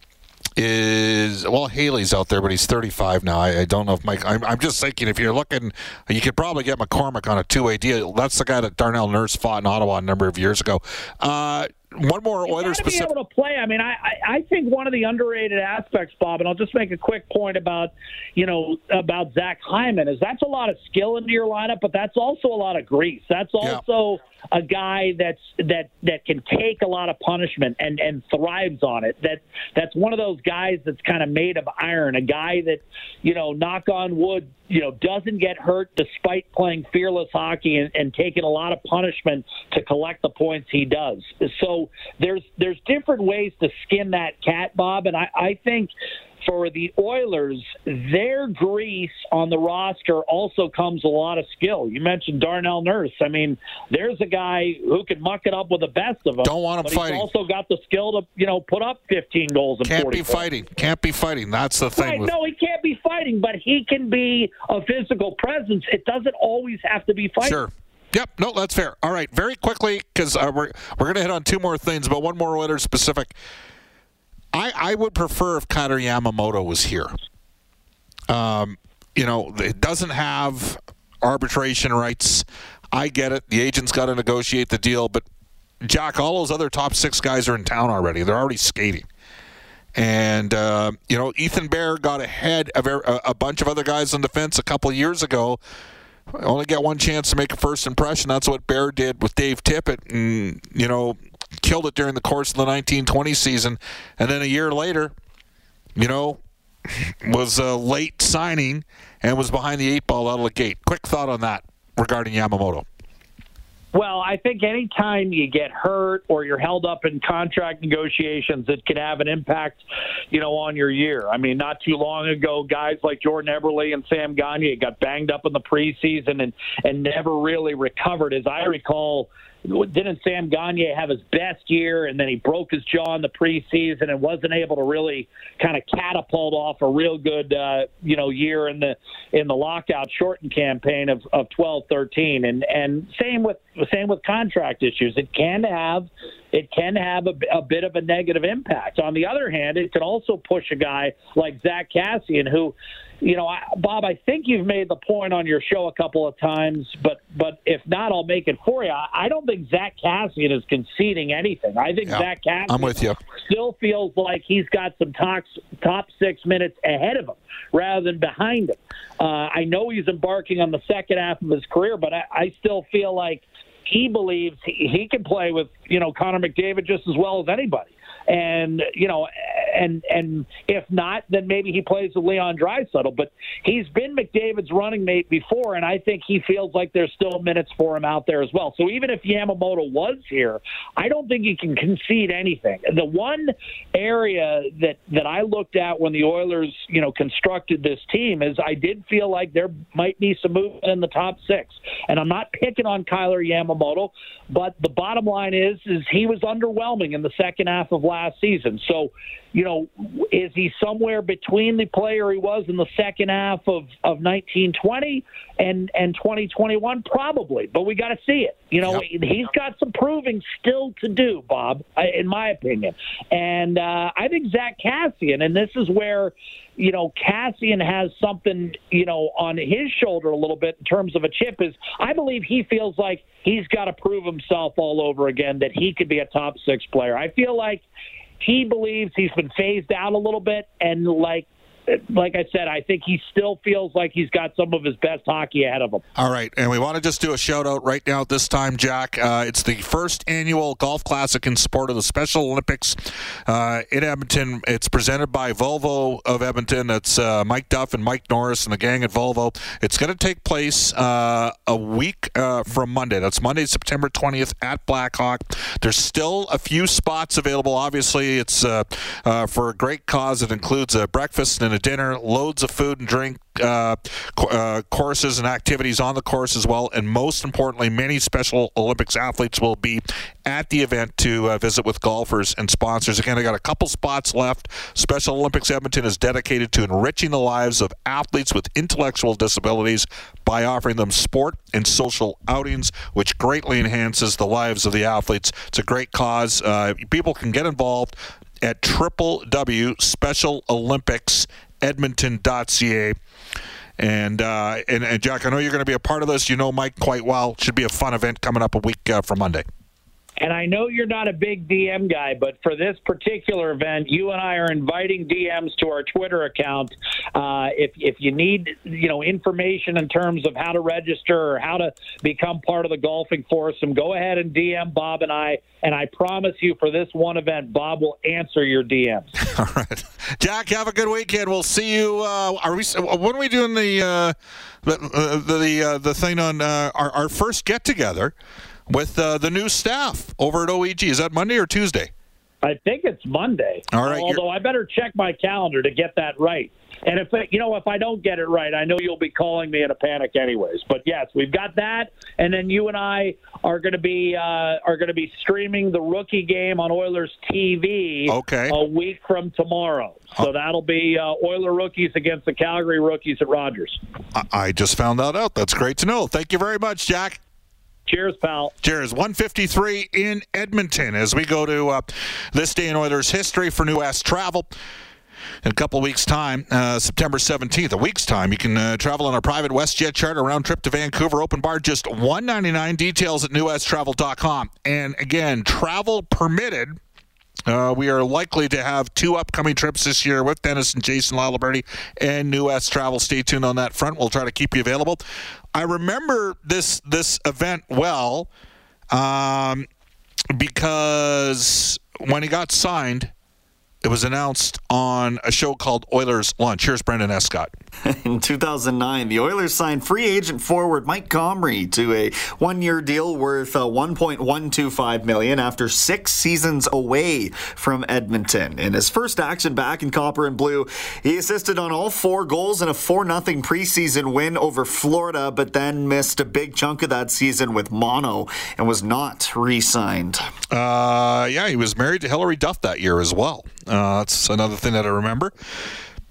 is well Haley's out there, but he's 35 now. I, I don't know if Mike. I'm, I'm, just thinking if you're looking, you could probably get McCormick on a two-way deal. That's the guy that Darnell Nurse fought in Ottawa a number of years ago. Uh, one more Oilers specific. Be able to play. I mean, I, I think one of the underrated aspects, Bob, and I'll just make a quick point about you know about Zach Hyman is that's a lot of skill into your lineup, but that's also a lot of grease. That's also yeah. a guy that's that that can take a lot of punishment and and thrives on it. That that's one of those guys that's kind of made of iron. A guy that you know, knock on wood, you know, doesn't get hurt despite playing fearless hockey and, and taking a lot of punishment to collect the points he does. So there's there's different ways to skin that cat, Bob, and I, I think for the Oilers, their grease on the roster also comes a lot of skill. You mentioned Darnell Nurse. I mean, there's a guy who can muck it up with the best of them. Don't want him but fighting. He's also got the skill to you know put up 15 goals and can't 40 be fighting. Can't be fighting. That's the thing. Right, with... No, he can't be fighting, but he can be a physical presence. It doesn't always have to be fighting. Sure. Yep, no, that's fair. All right, very quickly because uh, we're we're to hit on two more things, but one more letter specific. I, I would prefer if Kailer Yamamoto was here. Um, you know, it doesn't have arbitration rights. I get it. The agent's got to negotiate the deal, but Jack, all those other top six guys are in town already. They're already skating. And, uh, you know, Ethan Bear got ahead of a, bunch of other guys on defense a couple years ago. Only got one chance to make a first impression. That's what Bear did with Dave Tippett. And, you know, killed it during the course of the 1920 season, and then a year later, you know, was a late signing and was behind the eight ball out of the gate. Quick thought on that regarding Yamamoto. Well, I think anytime you get hurt or you're held up in contract negotiations, it can have an impact, you know, on your year. I mean, not too long ago, guys like Jordan Eberle and Sam Gagne got banged up in the preseason and and never really recovered. As I recall, didn't Sam Gagne have his best year and then he broke his jaw in the preseason and wasn't able to really kind of catapult off a real good uh, you know year in the in the lockout shortened campaign of of 12 13 and and same with same with contract issues. It can have it can have a, a bit of a negative impact on the other hand it can also push a guy like Zack Kassian, who you know, I, Bob, I think you've made the point on your show a couple of times, but but if not, I'll make it for you. I don't think Zack Kassian is conceding anything. I think yeah, Zack Kassian I'm with you. still feels like he's got some top top six minutes ahead of him rather than behind him. Uh, I know he's embarking on the second half of his career, but I, I still feel like he believes he, he can play with you know Connor McDavid just as well as anybody and you know, and and if not, then maybe he plays with Leon Draisaitl. But he's been McDavid's running mate before, and I think he feels like there's still minutes for him out there as well. So even if Yamamoto was here, I don't think he can concede anything. The one area that that I looked at when the Oilers, you know, constructed this team is I did feel like there might be some movement in the top six, and I'm not picking on Kailer Yamamoto, but the bottom line is is he was underwhelming in the second half of last last season. So, you know, is he somewhere between the player he was in the second half of, of 1920 and, and 2021? Probably, but we got to see it. You know, yep. he's got some proving still to do, Bob, in my opinion. And uh, I think Zack Kassian, and this is where, you know, Kassian has something, you know, on his shoulder a little bit in terms of a chip is I believe he feels like he's got to prove himself all over again that he could be a top six player. I feel like he believes he's been phased out a little bit and like like I said, I think he still feels like he's got some of his best hockey ahead of him. All right, and we want to just do a shout out right now at this time, Jack. Uh, it's the first annual golf classic in support of the Special Olympics uh, in Edmonton. It's presented by Volvo of Edmonton. That's uh, Mike Duff and Mike Norris and the gang at Volvo. It's going to take place uh, a week uh, from Monday. That's Monday, September 20th at Blackhawk. There's still a few spots available. Obviously, it's uh, for a great cause. It includes a breakfast and a dinner, loads of food and drink, uh, uh, courses and activities on the course as well. And most importantly, many Special Olympics athletes will be at the event to uh, visit with golfers and sponsors. Again, I got a couple spots left. Special Olympics Edmonton is dedicated to enriching the lives of athletes with intellectual disabilities by offering them sport and social outings, which greatly enhances the lives of the athletes. It's a great cause. Uh, people can get involved at www.specialolympics.edmonton.ca. And, uh, and and Jack, I know you're going to be a part of this. You know Mike quite well. Should be a fun event coming up a week uh, from Monday. And I know you're not a big DM guy, but for this particular event, you and I are inviting DMs to our Twitter account. Uh, if if you need you know information in terms of how to register or how to become part of the golfing foursome, go ahead and DM Bob and I. And I promise you, for this one event, Bob will answer your DMs. All right, Jack. Have a good weekend. We'll see you. Uh, are we? When are we doing the uh, the uh, the, uh, the thing on uh, our, our first get together? With uh, the new staff over at OEG. Is that Monday or Tuesday? I think it's Monday. All right. Although I better check my calendar to get that right. And if you know if I don't get it right, I know you'll be calling me in a panic anyways. But yes, we've got that, and then you and I are going to be uh, are going to be streaming the rookie game on Oilers TV. Okay. A week from tomorrow, so oh. that'll be uh, Oiler rookies against the Calgary rookies at Rogers. I just found that out. That's great to know. Thank you very much, Jack. Cheers, pal. Cheers. 153 in Edmonton as we go to uh, this day in Oilers history for New West Travel. In a couple weeks' time, uh, September 17th, a week's time, you can uh, travel on a private WestJet charter round trip to Vancouver, open bar just 199 Details at newwesttravel.com. And again, travel permitted uh, we are likely to have two upcoming trips this year with Dennis and Jason Laliberty and New West Travel. Stay tuned on that front. We'll try to keep you available. I remember this this event well um, because when he got signed, it was announced on a show called Oilers Lunch. Here's Brendan Escott. In 2009, the Oilers signed free agent forward Mike Comrie to a one-year deal worth uh, 1.125 million after six seasons away from Edmonton. In his first action back in Copper and Blue, he assisted on all four goals in a 4-0 preseason win over Florida, but then missed a big chunk of that season with mono and was not re-signed. Uh, yeah, he was married to Hilary Duff that year as well. Uh, that's another thing that I remember.